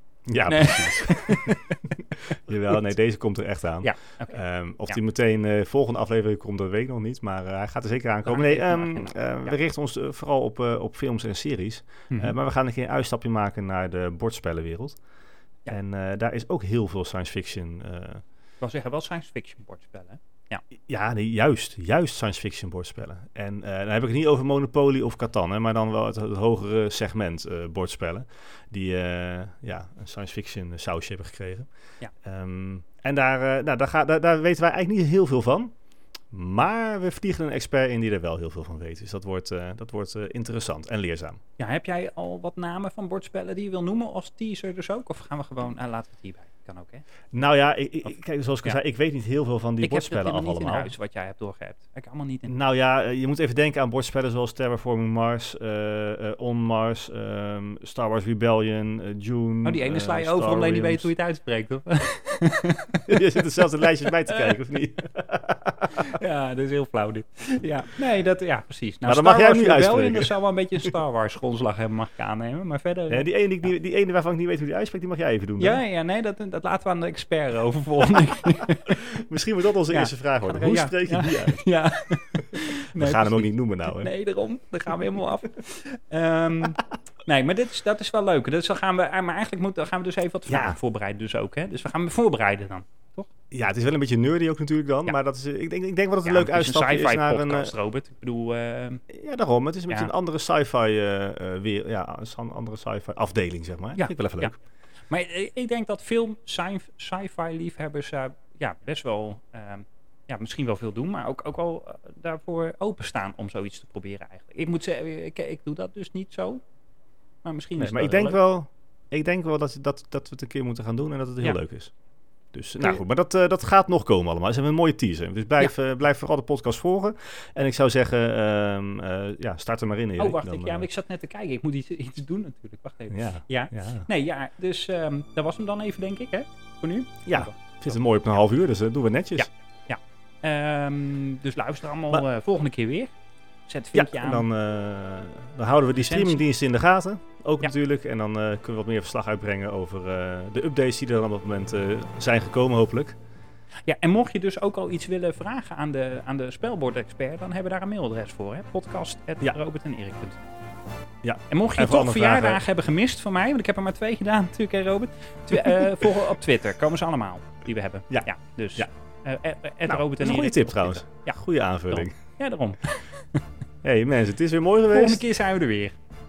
Ja, Nee. precies. Jawel, nee, deze komt er echt aan. Ja, oké. Ehm, of Ja. die meteen eh, volgende aflevering komt, dat weet ik nog niet. Maar eh, hij gaat er zeker aankomen. Maar Nee, even ehm, maken, eh, we ja. richten ons eh, vooral op, eh, op films en series. Mhm. Eh, maar we gaan een keer een uitstapje maken naar de bordspellenwereld. Ja. En eh, daar is ook heel veel science fiction. eh, Ik wil zeggen, wel science fiction bordspellen. hè? ja, nee, juist. Juist science fiction bordspellen. En eh, dan heb ik het niet over Monopoly of Catan, hè, maar dan wel het, het hogere segment eh, bordspellen. Die eh, ja, een science fiction sausje hebben gekregen. Ja. Ehm, en daar, eh, nou, daar, ga, daar, daar weten wij eigenlijk niet heel veel van. Maar we vliegen een expert in die er wel heel veel van weet. Dus dat wordt, eh, dat wordt eh, interessant en leerzaam. Ja, heb jij al wat namen van bordspellen die je wil noemen als teaser dus ook? Of gaan we gewoon... ah, laten we het hierbij. Kan ook, hè? Nou ja, ik, ik- ik- kijk, zoals ik al Ja. zei, ik weet niet heel veel van die ik heb het bordspellen helemaal af niet in allemaal. huis wat jij hebt doorgehebt. Ik allemaal niet in Nou ja, eh, je moet even denken aan bordspellen zoals Terraforming Mars, eh, eh, On Mars, ehm, Star Wars Rebellion, eh, Dune. Oh, die ene eh, sla je Star over omdat je niet Realms. weet hoe je het uitspreekt, hoor. je zit er zelfs een lijstje bij te kijken, of niet? ja, dat is heel flauw dit. Ja, nee, dat, ja precies. Nou, Maar dan mag jij hem Star Wars niet Rebellion, uitspreken. Dat zou wel een beetje een Star Wars grondslag hebben, mag ik aannemen. Maar verder... Nee, die, ene die, ik niet- die ene waarvan ik niet weet hoe die uitspreekt, die mag jij even doen. ja, hè? ja, nee, dat, dat laten we aan de expert over volgende keer. Misschien wordt dat onze Ja. eerste vraag worden. Ga er- Hoe ja, spreek je ja. die uit? ja. We gaan hem ook niet noemen nou, hè? Nee, daarom. Daar gaan we helemaal af. Ehm, nee, maar dit is, dat is wel leuk. Dus dan gaan we, maar eigenlijk moeten, gaan we dus even wat Ja. vragen voorbereiden dus ook, hè. Dus we gaan hem voorbereiden dan. Ja, het is wel een beetje nerdy ook natuurlijk dan, Ja. maar dat is, eh, ik, denk, ik denk wel dat het Ja, leuk het is uitstapje is, sci-fi naar een... podcast, Robert. Ik bedoel... ehm, eh, ja, daarom. Het is een beetje Ja. een andere sci-fi eh, eh, weer, ja, een san- andere sci-fi afdeling, zeg maar. Ja, Vind ik wel even ja. leuk. Maar i- ik denk dat film sci- sci-fi liefhebbers eh, ja, best wel, ehm, ja, misschien wel veel doen, maar ook, ook wel eh, daarvoor openstaan om zoiets te proberen eigenlijk. Ik moet zeggen, ik, ik doe dat dus niet zo. Maar misschien Nee, is maar ik het denk heel wel, ik denk wel dat, dat, dat we het een keer moeten gaan doen en dat het heel Ja. leuk is. Dus eh, Kun nou je- goed, maar dat, eh, dat gaat nog komen allemaal. Ze hebben een mooie teaser. Dus blijf, eh, blijf vooral de podcast volgen. En ik zou zeggen, ehm, eh, ja, start er maar in. leuk. Erik. Oh, wacht, Dan, ik, ja, eh, maar ik zat net te kijken. Ik moet iets, iets doen natuurlijk. Wacht even. ja, Ja. ja. Nee, ja, dus ehm, dat was hem dan even, denk ik, hè? Voor nu. Ja, het zit er mooi op een half uur, dus dat doen we netjes. Ja. Ehm, dus luister allemaal Maar- eh, volgende keer weer. Zet het Ja, vinkje en aan. dan, eh, dan houden we die Recensie. streamingdiensten in de gaten. Ook Ja. natuurlijk. En dan eh, kunnen we wat meer verslag uitbrengen over eh, de updates die er dan op het moment eh, zijn gekomen, hopelijk. Ja, en mocht je dus ook al iets willen vragen aan de, aan de spelbordexpert, dan hebben we daar een mailadres voor. Hè? Podcast Ja. Ja. En mocht je En voor toch alle verjaardagen vragen- hebben gemist van mij, want ik heb er maar twee gedaan natuurlijk, hè Robert. Twi- eh, volg op Twitter, komen ze allemaal, die we hebben. Ja. dus. Ja. eh, eh, eh, at Nou, Robert dat is en een goede Erik tip op trouwens. Twitter. Ja, Goede aanvulling. ja, daarom. hey, mensen, het is weer mooi Volgende geweest. keer zijn we er weer.